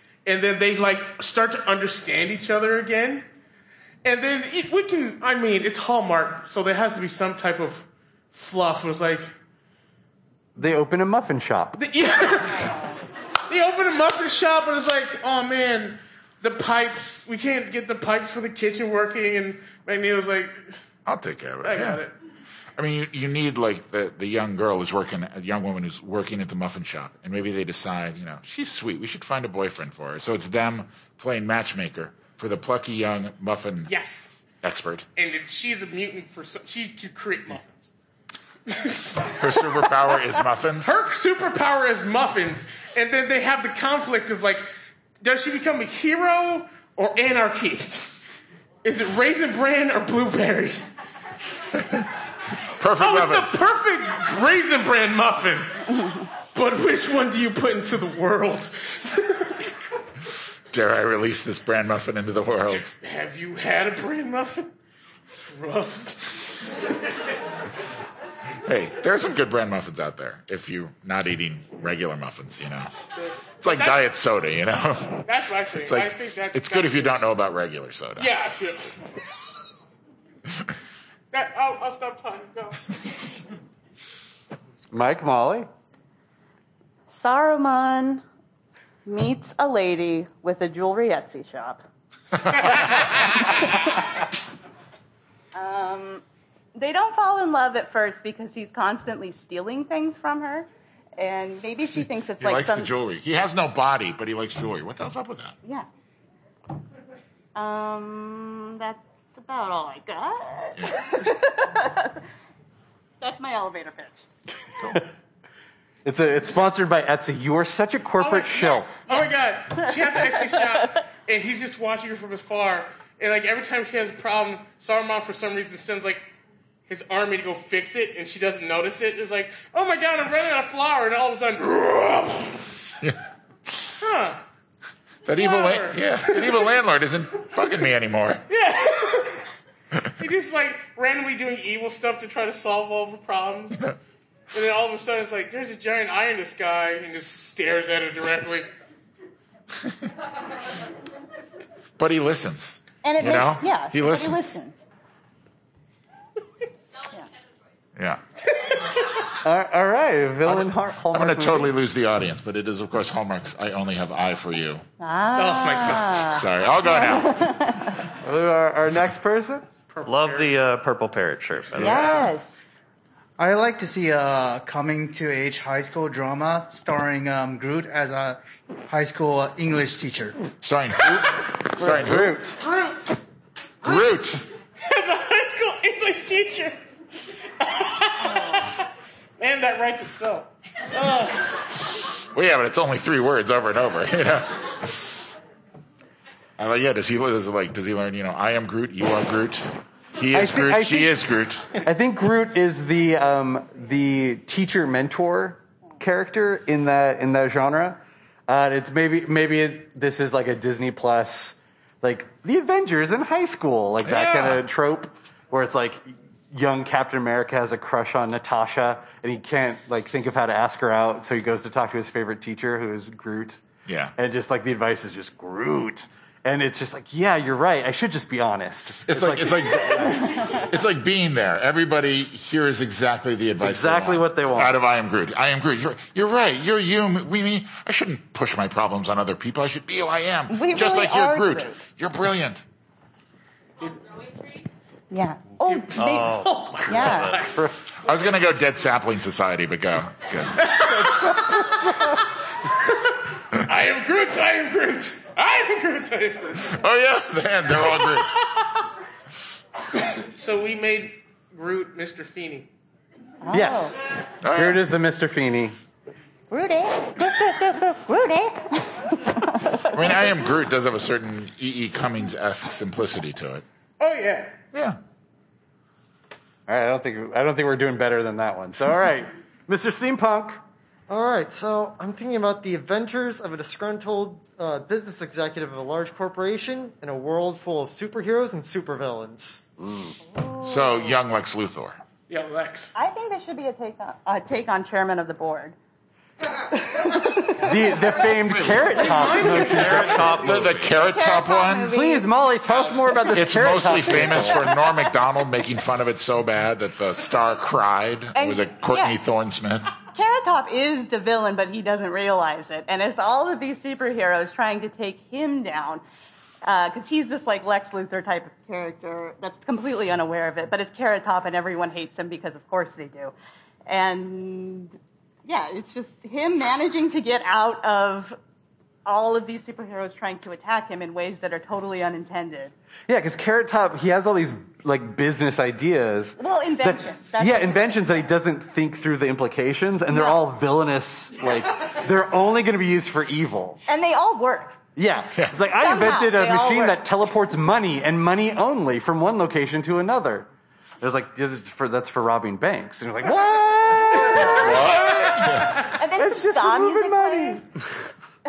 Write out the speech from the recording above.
And then they like start to understand each other again. And then it, we can, I mean, it's Hallmark, so there has to be some type of fluff. It was like, They open a muffin shop. yeah. they opened a muffin shop and it's like, oh man, the pipes, we can't get the pipes for the kitchen working. And Magneto's like, I'll take care of it. I yeah. got it. I mean, you, you need like the, the young girl who's working, a young woman who's working at the muffin shop, and maybe they decide, you know, she's sweet. We should find a boyfriend for her. So it's them playing matchmaker for the plucky young muffin Yes. expert. And then she's a mutant for, so- she could create muffins. Her superpower is muffins. her superpower is muffins, and then they have the conflict of like, does she become a hero or anarchy? Is it raisin bran or blueberry? Perfect Oh, it's muffins. the perfect raisin bran muffin. But which one do you put into the world? Dare I release this brand muffin into the world? Have you had a bran muffin? It's rough. Hey, there are some good brand muffins out there if you're not eating regular muffins, you know. It's like diet soda, you know. That's what I think. It's I like think that, it's good if you don't know about regular soda. Yeah, I feel. that, I'll, I'll stop talking. No. Mike Molly. Saruman meets a lady with a jewelry Etsy shop. um, they don't fall in love at first because he's constantly stealing things from her, and maybe she thinks it's He like likes some the jewelry. He has no body, but he likes jewelry. What the hell's up with that? yeah. Um, that's about all I got. that's my elevator pitch. It's a, it's sponsored by Etsy. You are such a corporate shelf. Oh my god, she has an Etsy shop, and he's just watching her from afar. And like every time she has a problem, Saruman for some reason sends like his army to go fix it, and she doesn't notice it. It's like, oh my god, I'm running out of flour, and all of a sudden, huh? That evil, Flower. la- yeah, that evil landlord isn't bugging me anymore. He just like randomly doing evil stuff to try to solve all the problems. and then all of a sudden it's like, there's a giant eye in the sky and just stares at it directly. But he listens. And it you lis- know? yeah, He but listens. He listens. Yeah. All- all right, villain har- I'm Hallmark. going to movie. totally lose the audience, but it is, of course, Hallmark's I Only Have Eye for You. Ah. Sorry, I'll go now. Our, our next person. Love the uh, purple parrot shirt. By the way. Yes. I like to see a coming to age high school drama starring um, Groot as a high school English teacher. Starring who? Starring who? Groot. Groot! Groot. as a high school English teacher. Man, that writes itself. Well, yeah, but it's only three words over and over. You know. I'm like, yeah. Does he does it like? Does he learn? You know, I am Groot. You are Groot. He is I thi- Groot. I she think- is Groot. I think Groot is the um, the teacher mentor character in that in that genre. Uh, it's maybe maybe it, this is like a Disney Plus, like the Avengers in high school, like that Yeah. kind of trope where it's like young Captain America has a crush on Natasha and he can't like think of how to ask her out, so he goes to talk to his favorite teacher who is Groot. Yeah. and just like the advice is just Groot. And it's just like, yeah, you're right. I should just be honest. It's, like, it's like it's like being there. Everybody hears exactly the advice. Exactly what they want. Out of I am Groot. I am Groot. You're, you're right. You're you. We me. I shouldn't push my problems on other people. I should be who I am. We Just really like you're are Groot. Groot. You're brilliant. Yeah. Oh, they, yeah. I was gonna go Dead Sapling Society, but go. Good. I am Groot, I am Groot. I am Groot, I am Groot. Oh yeah, man, they're all Groots. So we made Groot Mr. Feeney. yes. Oh. All Groot right. is the Mr. Feeney. Rudy. Rudy. I mean, I am Groot does have a certain E. E. Cummings esque simplicity to it. Oh, yeah. Yeah. All right, I don't think I don't think we're doing better than that one. So all right, Mr. Steampunk. All right, so I'm thinking about the adventures of a disgruntled uh, business executive of a large corporation in a world full of superheroes and supervillains. So young Lex Luthor. Yeah, Lex. I think this should be a take on a take on chairman of the board. The the famed carrot top. Parrot top. The, the carrot top one. Please, Molly, tell us more about this It's carrot mostly top. famous for Norm Macdonald making fun of it so bad that the star cried. It And- was a Courtney yeah. Thorne Smith. Carrot Top is the villain, but he doesn't realize it, and it's all of these superheroes trying to take him down because he's this like Lex Luthor type of character that's completely unaware of it. But it's Carrot Top, and everyone hates him because, of course, they do. And yeah, it's just him managing to get out of all of these superheroes trying to attack him in ways that are totally unintended. Yeah, because carrot top, he has all these like business ideas. Well, that- inventions. that's yeah, what it is. inventions that he doesn't think through the implications, and they're No. all villainous. Like they're only going to be used for evil. And they all work. Yeah. Yeah. It's like I Somehow invented a they all machine work. that teleports money and money only from one location to another. It was like this is for, that's for robbing banks, and you're like, what? And then It's some just ska for music moving money. plays.